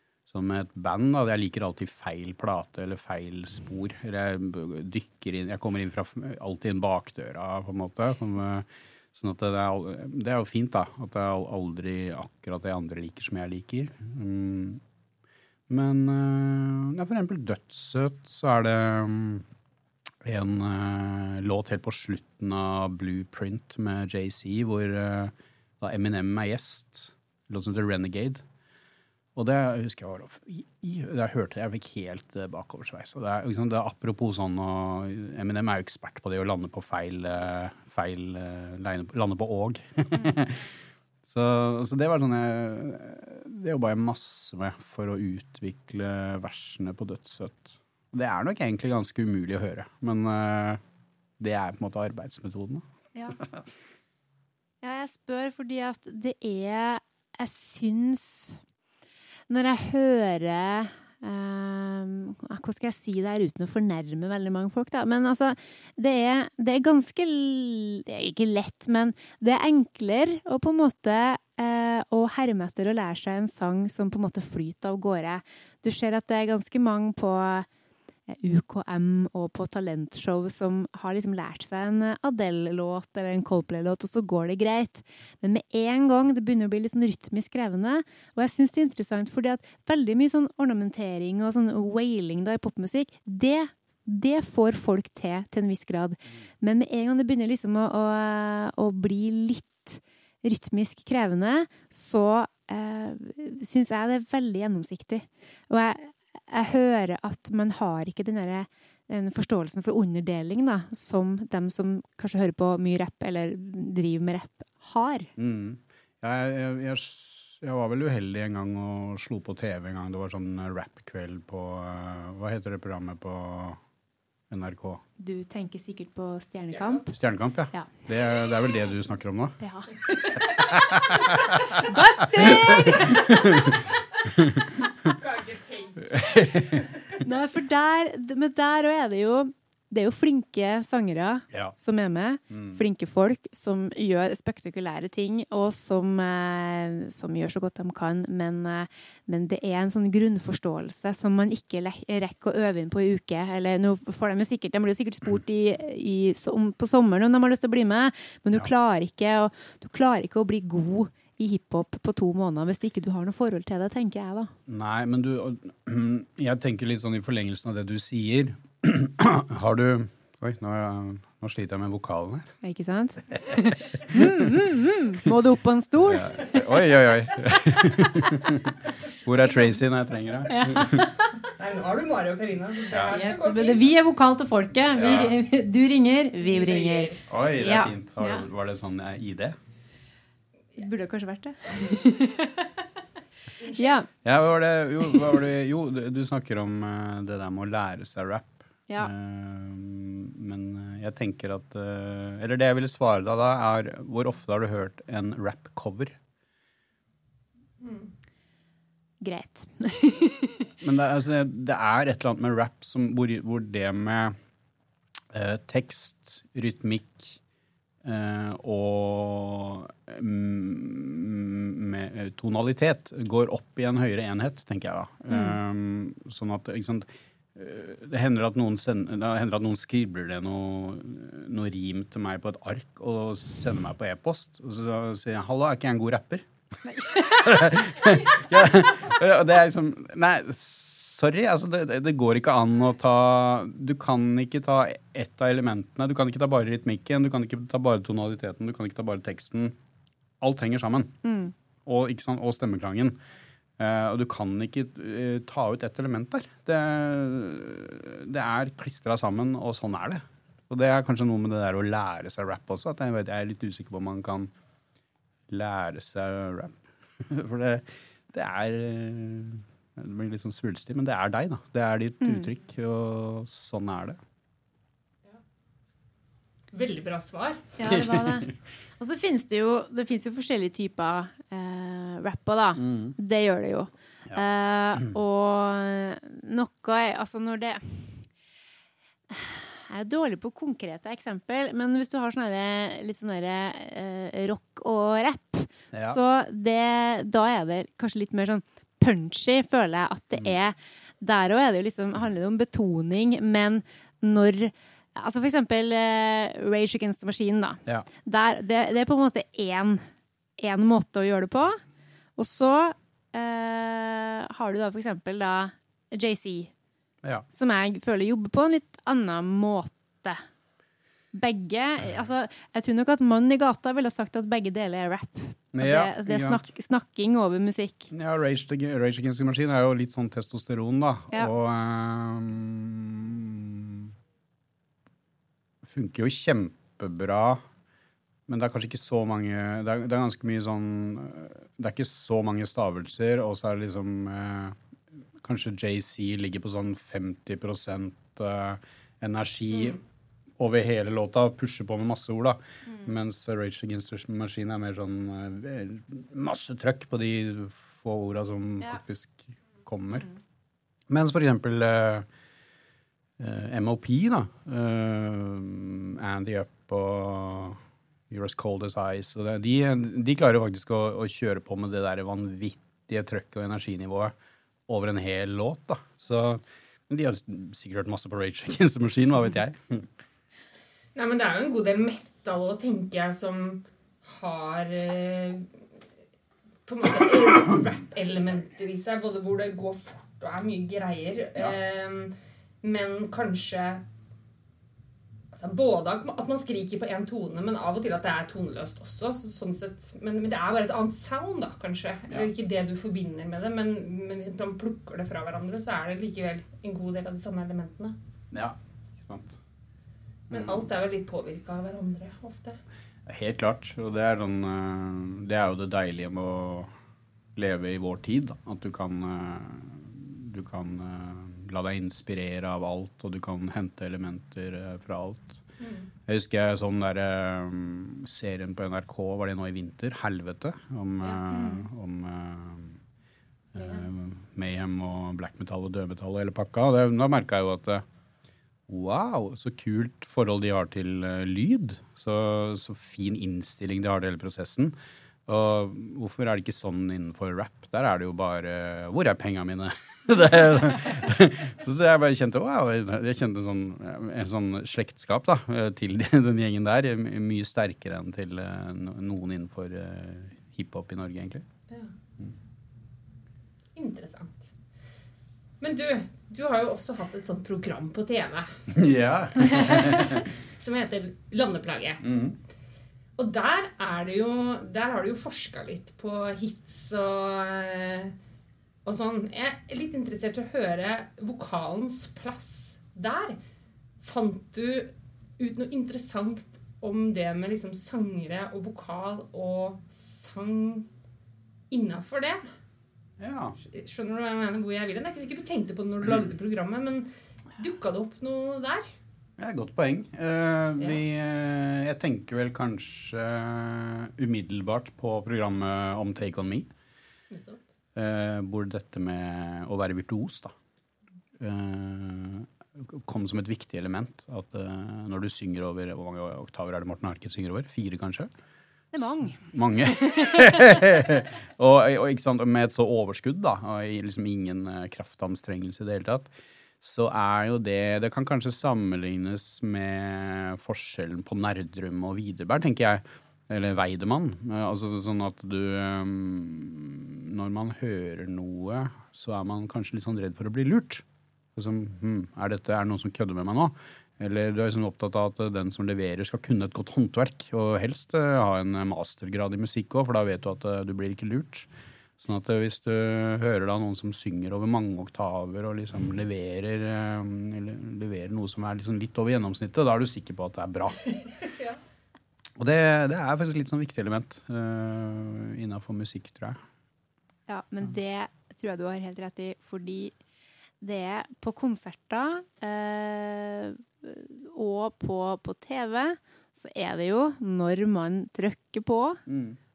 som et band, da. Jeg liker alltid feil plate eller feil spor. Jeg dykker inn Jeg kommer inn fra alltid inn bakdøra, på en måte. Som, eh, sånn at det er, det er jo fint, da. At det er aldri akkurat det andre liker som jeg liker. Mm. Men eh, ja, for eksempel Dødssøt, så er det mm, en uh, låt helt på slutten av Blueprint med JC, hvor uh, da Eminem er gjest. Låt som heter Renegade. Og det husker jeg var i, i, jeg hørte jeg fikk helt uh, bakoversveis. Og det er, liksom, det er apropos sånn, og Eminem er jo ekspert på det å lande på feil, uh, feil lande, på åg. så, så det var sånn jeg Det jobba jeg masse med for å utvikle versene på Dødsøt. Det er nok egentlig ganske umulig å høre, men eh, det er på en måte arbeidsmetoden. Ja. ja, jeg spør fordi at det er Jeg syns Når jeg hører Um, Hvordan skal jeg si det her uten å fornærme veldig mange folk, da? Men altså, det er, det er ganske Det er ikke lett, men det er enklere å på en måte uh, å herme etter å lære seg en sang som på en måte flyter av gårde. Du ser at det er ganske mange på UKM og på talentshow som har liksom lært seg en eh, Adele-låt eller en Coldplay-låt, og så går det greit. Men med en gang det begynner å bli litt sånn rytmisk krevende, og jeg syns det er interessant fordi at veldig mye sånn ornamentering og sånn wailing da i popmusikk, det det får folk til til en viss grad. Men med en gang det begynner liksom å, å, å bli litt rytmisk krevende, så eh, syns jeg det er veldig gjennomsiktig. Og jeg, jeg hører at man har ikke den, derre- den forståelsen for underdeling da, som dem som kanskje hører på mye rapp eller driver med rapp, har. Mm. Jeg, jeg, jeg, jeg var vel uheldig en gang og slo på TV en gang. Det var sånn rap-kveld på eh, Hva heter det programmet på NRK? Du tenker sikkert på Stjernekamp? Stjernekamp, ja. Ja. Det, det er vel det du snakker om nå? Ja. Buster! For der, men der òg er det jo Det er jo flinke sangere Ja. som er med. Mm. Flinke folk som gjør spektakulære ting, og som, eh, som gjør så godt de kan. Men, eh, men det er en sånn grunnforståelse som man ikke rekker å øve inn på i uke. Eller nå får de jo sikkert, de blir jo sikkert spurt i, i, som, på sommeren om de har lyst til å bli med, men du, Ja. klarer ikke, og, du klarer ikke å bli god i hiphop på to måneder hvis ikke du har noe forhold til det, tenker jeg da. Nei, men du Jeg tenker litt sånn i forlengelsen av det du sier. Har du Oi, nå, nå sliter jeg med vokalen her. Ikke sant? Mm, mm, mm. Må du opp på en stol? Ja. Oi, oi, oi. Hvor er Tracy når jeg trenger henne? Nei, nå har du Mari og Karina. Ja. vi er vokal til folket. Vi, Ja. Du ringer, vi ringer. Oi, det er Ja. fint. Har, Var det sånn eh, ID? Burde kanskje vært det. ja. Ja, hva var det Jo, hva var det, jo du, snakker om eh, det der med å lære seg rap. ja. Eh, men eh, jeg tenker at Eller det jeg ville svare deg da, er hvor ofte har du hørt en rap-cover? Greit. Men det, er- altså, det er et eller annet med rap som, hvor, hvor det med eh, tekst, rytmikk eh, og mm, med eh, tonalitet går opp i en høyere enhet, tenker jeg da. Eh, sånn at, sant, det hender at sender, det hender at noen skribler det noe, noe rim til meg på et ark og sender meg på e-post. Og så sier jeg 'hallo, er ikke jeg en god rapper'? Nei. ja, det er liksom Nei, sorry. Altså det, det, går ikke an å ta Du kan ikke ta ett av elementene. Du kan ikke ta bare rytmikken, du kan ikke ta bare tonaliteten, du kan ikke ta bare teksten. Alt henger sammen. Og, ikke sant, og stemmeklangen. Uh, og du kan ikke uh, ta ut ett element der. Det, det er klistra sammen, og sånn er det. Og det er kanskje noe med det der å lære seg rap også. At jeg, vet, jeg er litt usikker på om man kan lære seg rap. For det, det er eh, Det blir litt sånn svulstig, men det er deg, da. Det er ditt uttrykk, og sånn er det. Veldig bra svar. Ja, det var det. Og så finnes det jo, det finnes jo forskjellige typer eh, rapper, da. Det gjør det jo. Eh, og noe er Altså, når det Jeg er dårlig på konkrete eksempel, men hvis du har sånne der- litt sånn eh, rock og rap, Ja. så det, da er det kanskje litt mer sånn punchy, føler jeg at det er. Der òg det liksom, handler det om betoning, men når Altså for eksempel eh, Rage Against the Machine, da. Ja. Der, det, det er på en måte én måte å gjøre det på. Og så uh, har du da for eksempel da JC, ja. som jeg føler jobber på en litt annen måte. Begge Altså, jeg tror nok at mannen i gata ville sagt at begge deler er rap. Ja, det, det er snak, snakking over musikk. Ja, Rage, Rage Against the Machine er jo litt sånn testosteron, da. Ja. Og um, funker jo kjempebra. Men det er kanskje ikke så mange Det er, det er ganske mye sånn Det er ikke så mange stavelser, og så er det liksom eh, Kanskje JC ligger på sånn 50 eh, energi over hele låta og pusher på med masse ord, da. Mens Rage Against the Machine er mer sånn eh, masse trøkk på de få orda som Ja. faktisk kommer. Mens for eksempel uh, uh, MOP, da. uh, Andy Up og You're As Cold As Ice. Og det, de, de klarer faktisk å, å kjøre på med det der vanvittige trøkket og energinivået over en hel låt, da. Så men de har sikkert hørt masse på Rage Against the Machine, hva vet jeg. Nei, men det er jo en god del metal òg, tenker jeg, som har eh, på en måte rap-elementer i seg, både hvor det går fort og er mye greier, Ja. eh, men kanskje altså Både at man- skriker på én tone, men av og til at det er toneløst også. Så, sånn sett, men, men det er bare et annet sound, da, kanskje. Eller Ja. ikke det du forbinder med det, men, men hvis man plukker det fra hverandre, så er det likevel en god del av de samme elementene. Ja, ikke sant. Men alt er jo litt påvirka av hverandre ofte. Helt klart. Og det er, sånn, eh, det er jo det deilige med å leve i vår tid. Da. At du kan, eh, du kan eh, la deg inspirere av alt, og du kan hente elementer fra alt. Jeg husker jeg sånn der serien på NRK, var det nå i vinter? 'Helvete'. Om, eh, om uh, uh, Mayhem og black metal og dødmetall og hele pakka. Det, da merka jeg jo at Wow, så kult forhold de har til eh, lyd. Så, så fin innstilling de har til hele prosessen. Og hvorfor er det ikke sånn innenfor rap? Der er det jo bare Hvor er penga mine? så, så jeg bare kjente wow, jeg kjente sånn, en sånn slektskap da, eh, til den gjengen der. Mye sterkere enn til eh, noen innenfor eh, hiphop i Norge, egentlig. Ja. Interessant. Men du, du har jo også hatt et sånt program på TV ja. som heter Landeplage. Mm. Og der er det jo Der har du jo forska litt på hits og, eh, og sånn. Jeg er litt interessert i å høre vokalens plass der. Fant du ut noe interessant om det med liksom sangere og vokal og sang innafor det? Ja. Skjønner du hva jeg mener? Hvor jeg vil hen? Det er ikke sikkert du tenkte på det når du lagde programmet, men dukka det opp noe der? Det er et godt poeng. Uh, vi, uh, jeg tenker vel kanskje umiddelbart på programmet om Take On Me. Eh, hvor dette med å være virtuos da, kom som et viktig element. At når du synger over Hvor mange oktaver er det Morten Harket synger over? Fire, kanskje? Det er mange. Mange. og, og sant, med et så overskudd, da, og liksom ingen eh, kraftanstrengelse i det hele tatt, så er jo det Det kan kanskje sammenlignes med forskjellen på Nerdrum og Widerberg, tenker jeg. Eller Weidemann. Eh, Altså sånn at du eh, Når man hører noe, så er man kanskje litt sånn redd for å bli lurt. Altså, hm, er, dette, er det noen som kødder med meg nå? Eller du er liksom opptatt av at den som leverer, skal kunne et godt håndverk. Og helst eh, ha en mastergrad i musikk òg, for da vet du at eh, du blir ikke lurt. Sånn at eh, hvis du hører da noen som synger over mange oktaver og liksom leverer, eller leverer noe som er liksom litt over gjennomsnittet, da er du sikker på at det er bra. Og det, det er faktisk litt sånn viktig element uh, innafor musikk, tror jeg. Ja, men det tror jeg du har helt rett i, fordi det på konserter eh, og på, på TV, så er det jo når man trykker på,